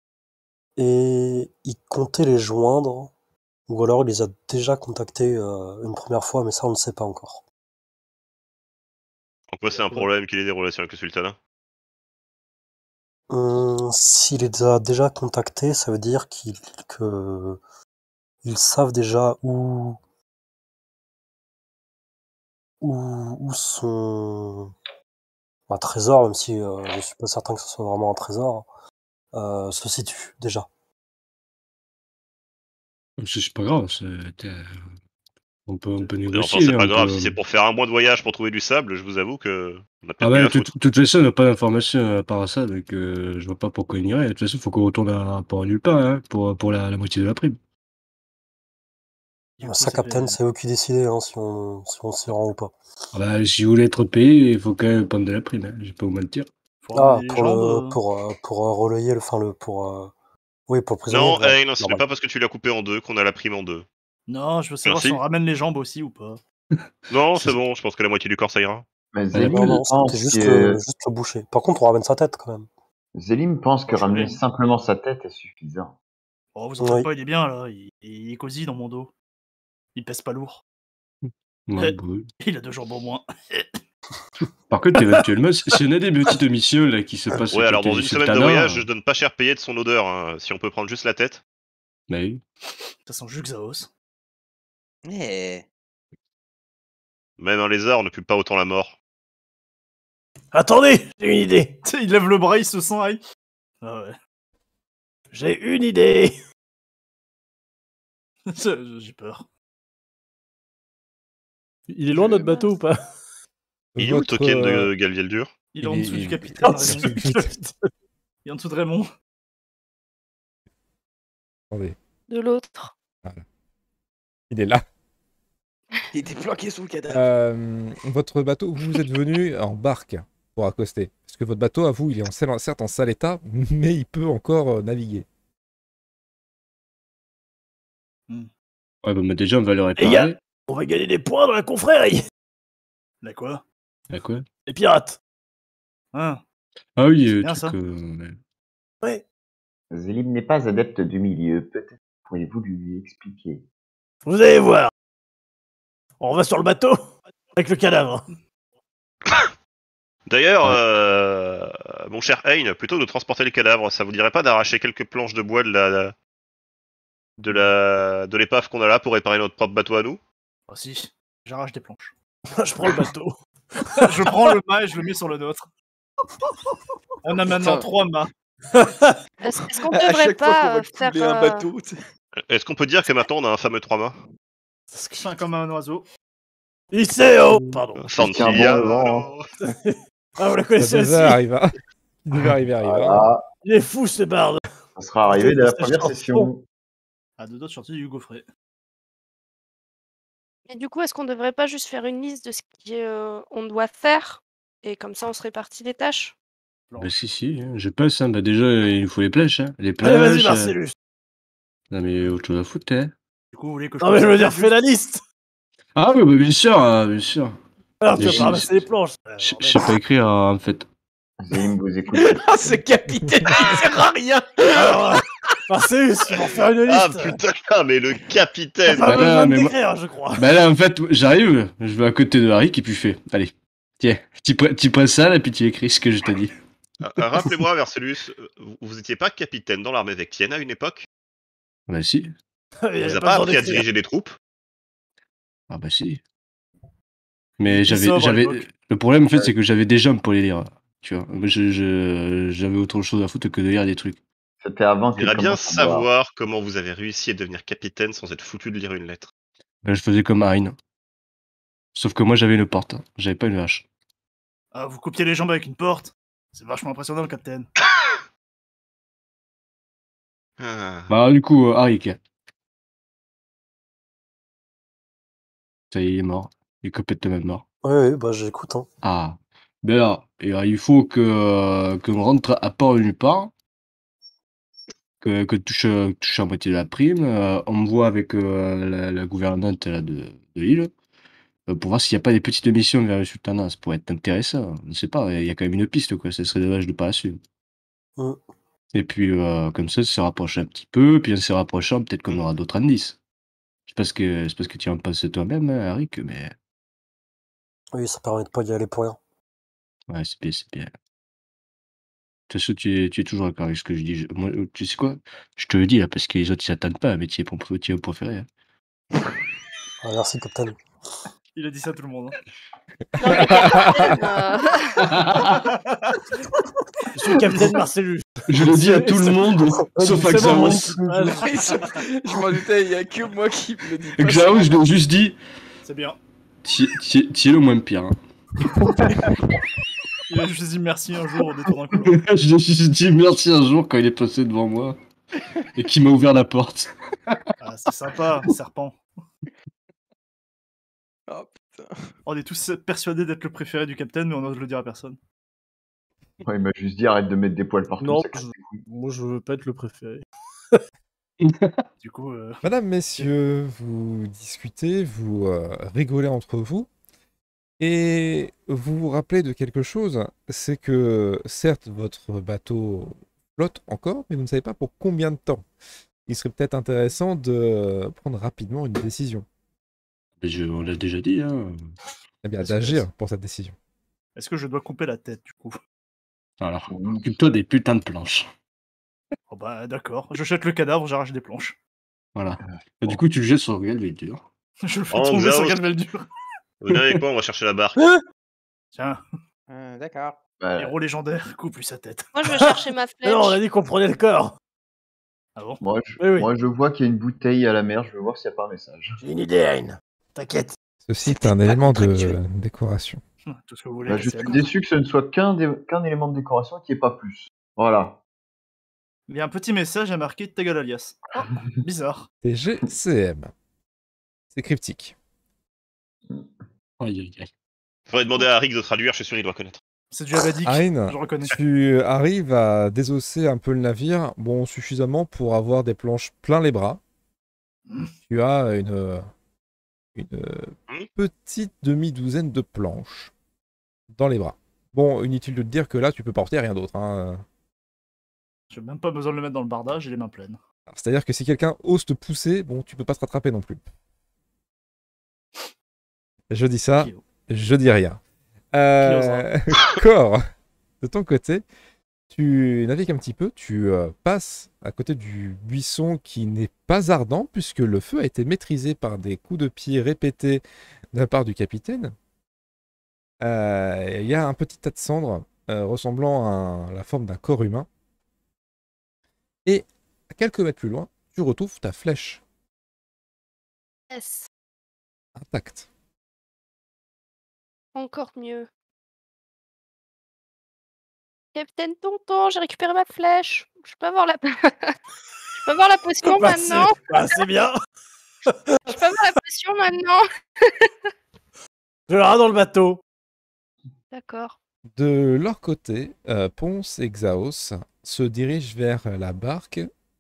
et il comptait les joindre, ou alors il les a déjà contactés euh, une première fois, mais ça on ne sait pas encore. En quoi c'est un problème qu'il ait des relations avec le sultanat Hum, S'il les a déjà contactés, ça veut dire qu'ils que ils savent déjà où où, où sont un trésor, même si euh, je suis pas certain que ce soit vraiment un trésor, hein. euh, se situe déjà. C'est c'est pas grave. c'est- t'es- On peut, on Enfin, peut négocier. c'est on pas grave. peut- Bah, Si c'est pour faire un mois de voyage pour trouver du sable, je vous avoue que. On a Ah peut-être bah, rien de à foutre. toute de toute façon, on n'a pas d'informations à part ça, donc euh, je vois pas pourquoi il irait. De toute façon, il faut qu'on retourne à pour nulle part, hein, pour, pour la, la moitié de la prime. Du coup, ça, c'est Captain, les- c'est eux qui décidez hein, si on si on s'y rend ou pas. Ah bah, si vous voulez être payé, il faut quand même prendre de la prime, hein, je vais pas vous mentir. Faut Ah, ramener les pour, le, jambes, euh. pour, euh, pour euh, relayer, le- enfin le pour euh, oui pour le prisonnier. Non, ouais, eh, non, ce n'est normal. pas parce que tu l'as coupé en deux qu'on a la prime en deux. Non, je veux savoir Merci. si on ramène les jambes aussi ou pas. Non, C'est- c'est bon. Je pense que la moitié du corps ça ira. Mais Zélim, Non, Zélim non, pense, c'était juste, que... euh, le- juste le boucher. Par contre, on ramène sa tête quand même. Zélim pense que Je ramener vais. simplement sa tête est suffisant. Oh, vous en faites Oui. pas, il est bien là. Il, il est cosy dans mon dos. Il pèse pas lourd. Ouais, Euh. bah oui. Il a deux jambes au moins. Par contre, éventuellement, si si on a des petites missions là, qui se passent Ouais, à alors côté dans du une semaine de sultanat, voyage, je donne pas cher payé de son odeur. hein. Si on peut prendre juste la tête. bah oui. Ça sent Juxaos. Eh, Même un lézard ne pue pas autant la mort. Attendez, j'ai une idée. Tu sais, Il lève le bras, il se sent. aïe. Ah ouais. J'ai une idée. Je- J'ai peur. Il est loin notre bateau ou pas Il est où le Votre, token euh, de Galviel Dur Il est en Il est- dessous il- Il du est en capitaine. dessous Raymond. du capitaine. Il est en dessous de Raymond. Attendez, De l'autre. il est là. il était planqué sous le cadavre. Euh, votre bateau, vous êtes venu en barque pour accoster. Parce que votre bateau, à vous, il est en sale- certes en sale état, mais il peut encore euh, naviguer. Ouais, bah, mais déjà, on va le Les gars, réparer. on va gagner des points dans la confrérie. Là quoi Ah, quoi Les pirates. Hein Ah oui, euh, bien, truc, ça. euh, ouais. Zélim n'est pas adepte du milieu. Peut-être pourriez-vous lui expliquer. Vous allez voir. On va sur le bateau avec le cadavre. D'ailleurs, Ouais. euh, mon cher Hein, plutôt que de transporter le cadavre, ça vous dirait pas d'arracher quelques planches de bois de la de la de l'épave qu'on a là pour réparer notre propre bateau à nous Oh si, j'arrache des planches. je prends le bateau. je prends le mât et je le mets sur le nôtre. On a Putain. maintenant trois mâts. Est-ce est-ce qu'on devrait pas euh, faire euh, Est-ce qu'on peut dire que maintenant on a un fameux 3 mâts Fin comme un oiseau. ICO Euh, Pardon. Santi, un bon hein. alors. moment, Ah, vous la Ça connaissez devait aussi. arriver. hein. Il devait Ah arriver, arriver. hein. Voilà, Il est fou, ce barde. ça sera arrivé dès la Cette première chanson. session. À deux doigts Ah, de sortir du gaufret. Et du coup, est-ce qu'on devrait pas juste faire une liste de ce qu'on doit faire Et comme ça, on se répartit les tâches Bah, si, si, hein, je passe. Hein. Bah, déjà, il nous faut les plèches. Hein. Les Allez, vas-y, plèches. euh, Marcellus. Non, mais autre chose à foutre. Hein. Du coup, vous voulez que je. Non, mais je veux dire, fasse- fais la liste. Ah, oui, bah, bien sûr, hein, bien sûr. Alors, tu Mais vas je- pas ramasser les planches. euh, Je je sais pas écrire, hein, en fait. Zim, vous écoutez. Ah, ce capitaine qui sert à rien Alors, euh, Marcellus, tu vas en faire une Ah liste. putain, mais le T'as capitaine pas bah là, besoin de mais moi- t'écrire, je crois. Bah, là, en fait, j'arrive. Je vais à côté de Harry qui puis je fais, Allez, tiens, tu pre- tu presses ça, là, puis tu écris ce que je t'ai dit. Ah, ah, Rappelez-moi, Marcellus, euh, vous- vous étiez pas capitaine dans l'armée vectienne à une époque Bah, si. Il On vous avait a pas besoin appris à d'écrire. diriger des troupes Ah, bah, si. Mais était j'avais. sobre à j'avais- l'époque. Le problème, en fait, c'est que j'avais des jambes pour les lire. Tu vois, Moi, je- je- j'avais autre chose à foutre que de lire des trucs. C'était avant Il que irait bien commence à boire. savoir comment vous avez réussi à devenir capitaine sans être foutu de lire une lettre. Bah, je faisais comme Marine. Sauf que moi, j'avais une porte. J'avais pas une hache. Ah, vous copiez les jambes avec une porte. C'est vachement impressionnant, capitaine. Ah. Bah, du coup, euh, Harry, qui- Ça y est, il est mort. Il est complètement mort. Oui, oui, bah j'écoute. Hein. Ah. Ben là, et, euh, il faut que euh, qu'on rentre à port nulle part. Que, que touche, euh, touche à moitié de la prime. euh, on me voit avec euh, la, la gouvernante là, de, de l'île euh, pour voir s'il n'y a pas des petites missions vers le sultanat. Ça pourrait être intéressant. Je ne sais pas, il y a quand même une piste, quoi. Ça serait dommage de ne pas la suivre. Mm. Et puis, euh, comme ça, ça se rapproche un petit peu. Puis, en se rapprochant, peut-être qu'on aura d'autres indices. Je sais pas ce que, je sais pas ce que tu en penses toi-même, hein, Harry, que- mais Oui, ça permet de pas y aller pour rien. Ouais, c'est bien, c'est bien. De toute façon, tu es, tu es toujours d'accord avec ce que je dis. Je- moi, euh, tu sais quoi? Je te le dis là, parce que les autres, ils s'attendent pas à un métier pour métier préféré. hein. Ah, merci, Captain. Il a dit ça à tout le monde. hein. Non, mais euh. capitaine, euh, Je suis le capitaine Marcellus. Je le dis à tout le monde, sauf à C'est bon, moi Xaos. aussi. Voilà. Je m'en doutais, il n'y a que moi qui me le dis. pas, Xaos, je lui ai juste dit, C'est bien. tu es le moins pire. hein. Il a juste dit merci un jour au détour d'un coup. Je lui ai juste dit merci un jour quand il est passé devant moi et qu'il m'a ouvert la porte. Ah, c'est sympa, serpent. Oh, On est tous persuadés d'être le préféré du capitaine, mais on n'ose le dire à personne. Ouais, il m'a juste dit arrête de mettre des poils partout. Non, ça casse je- les couilles. moi je veux pas être le préféré. Du coup, euh, Madame, messieurs, vous discutez, vous euh, rigolez entre vous, et vous vous rappelez de quelque chose, c'est que certes votre bateau flotte encore, mais vous ne savez pas pour combien de temps. Il serait peut-être intéressant de prendre rapidement une décision, Mais je- on l'a déjà dit, hein. eh bien Parce que d'agir pour cette décision. est-ce que je dois couper la tête du coup Alors, occupe-toi des putains de planches. Oh bah d'accord, je jette le cadavre, j'arrache des planches. Voilà. Et du coup, tu le jettes sur le réel, mais dur. Je le fais Oh, tomber Xaos. sur Galvaldur. Venez avec moi, on va chercher la barque. Hein Tiens, Mmh, Euh, D'accord. Bah, héros légendaire, coupe lui sa tête. moi, je vais chercher ma Mais non, on a flèche. dit qu'on prenait le corps. Ah bon moi, je... Oui, oui. moi, je vois qu'il y a une bouteille à la mer, je veux voir s'il n'y a pas un message. J'ai une idée, Ayn. T'inquiète. Ceci est C'était un pas élément de contractuel. décoration. Tout ce que vous voulez. Bah, je c'est suis la déçu que ce ne soit qu'un dé- qu'un élément de décoration qui n'y ait pas plus. Voilà. Il y a un petit message à marquer Tagalalias. Oh, bizarre. TGCM. C'est cryptique. Aïe, aïe, aïe. Faudrait demander à Rick de traduire, je suis sûr qu'il doit connaître. C'est du abadique, Ayn, je reconnais. tu arrives à désosser un peu le navire, bon, suffisamment pour avoir des planches plein les bras. Tu as une, une petite demi-douzaine de planches dans les bras. Bon, inutile de te dire que là, tu peux porter rien d'autre. hein. J'ai même pas besoin de le mettre dans le bardage, j'ai les mains pleines. Alors, C'est-à-dire que si quelqu'un ose te pousser, bon, tu peux pas te rattraper non plus. Je dis ça, Qui- je dis rien. Euh, Corps, de ton côté, tu navigues un petit peu, tu euh, passes à côté du buisson qui n'est pas ardent puisque le feu a été maîtrisé par des coups de pied répétés de la part du capitaine. Euh, et Il y a un petit tas de cendres euh, ressemblant à un- la forme d'un corps humain. Et à quelques mètres plus loin, tu retrouves ta flèche Yes, intacte. encore mieux. Capitaine Tonton, j'ai récupéré ma flèche. Je peux avoir la, je peux avoir la potion Bah, c'est- maintenant. bah, c'est bien. Je peux avoir la potion maintenant. Je le rends dans le bateau. D'accord. De leur côté, euh, Ponce et Xaos se dirigent vers la barque